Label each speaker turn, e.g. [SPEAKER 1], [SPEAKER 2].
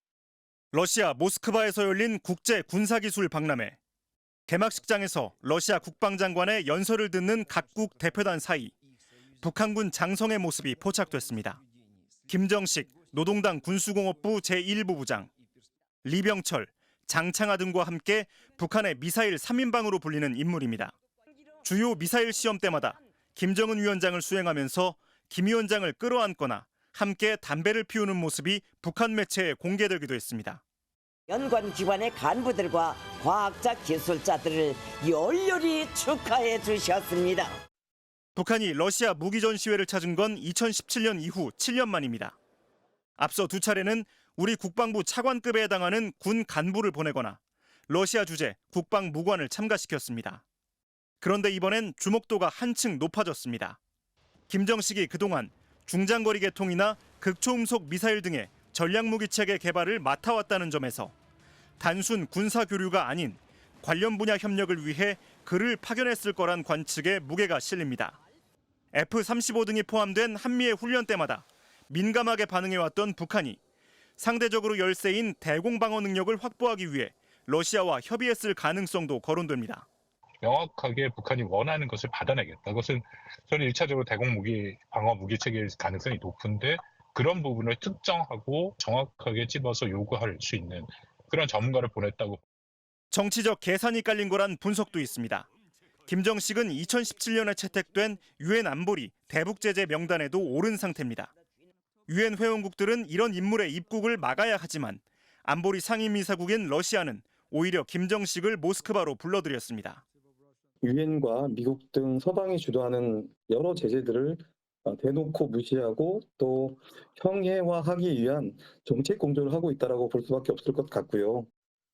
[SPEAKER 1] 러시아 모스크바에서 열린 국제 군사기술 박람회. 개막식장에서 러시아 국방장관의 연설을 듣는 각국 대표단 사이 북한군 장성의 모습이 포착됐습니다. 김정식 노동당 군수공업부 제1부 부장, 리병철, 장창하 등과 함께 북한의 미사일 3인방으로 불리는 인물입니다. 주요 미사일 시험 때마다 김정은 위원장을 수행하면서 김 위원장을 끌어안거나 함께 담배를 피우는 모습이 북한 매체에 공개되기도 했습니다.
[SPEAKER 2] 연관 기관의 간부들과 과학자 기술자들을 열렬히 축하해 주셨습니다.
[SPEAKER 1] 북한이 러시아 무기 전 시회를 찾은 건 2017년 이후 7년 만입니다. 앞서 두 차례는 우리 국방부 차관급에 해당하는 군 간부를 보내거나 러시아 주재 국방 무관을 참가시켰습니다. 그런데 이번엔 주목도가 한층 높아졌습니다. 김정식이 그동안 중장거리 계통이나 극초음속 미사일 등의 전략무기 체계 개발을 맡아왔다는 점에서 단순 군사 교류가 아닌 관련 분야 협력을 위해 그를 파견했을 거란 관측에 무게가 실립니다. F-35 등이 포함된 한미의 훈련 때마다 민감하게 반응해왔던 북한이 상대적으로 열세인 대공 방어 능력을 확보하기 위해 러시아와 협의했을 가능성도 거론됩니다.
[SPEAKER 3] 명확하게 북한이 원하는 것을 받아내겠다. 그것은 저는 1차적으로 대공 무기 방어 무기 체계일 가능성이 높은데 그런 부분을 특정하고 정확하게 찝어서 요구할 수 있는 그런 전문가를 보냈다고
[SPEAKER 1] 정치적 계산이 깔린 거란 분석도 있습니다. 김정식은 2017년에 채택된 유엔 안보리 대북 제재 명단에도 오른 상태입니다. 유엔 회원국들은 이런 인물의 입국을 막아야 하지만 안보리 상임이사국인 러시아는 오히려 김정식을 모스크바로 불러들였습니다.
[SPEAKER 4] 유엔과 미국 등 서방이 주도하는 여러 제재들을 어, 대놓고 무시하고 또 형해화하기 위한 정책 공조를 하고 있다라고 볼 수밖에 없을 것 같고요.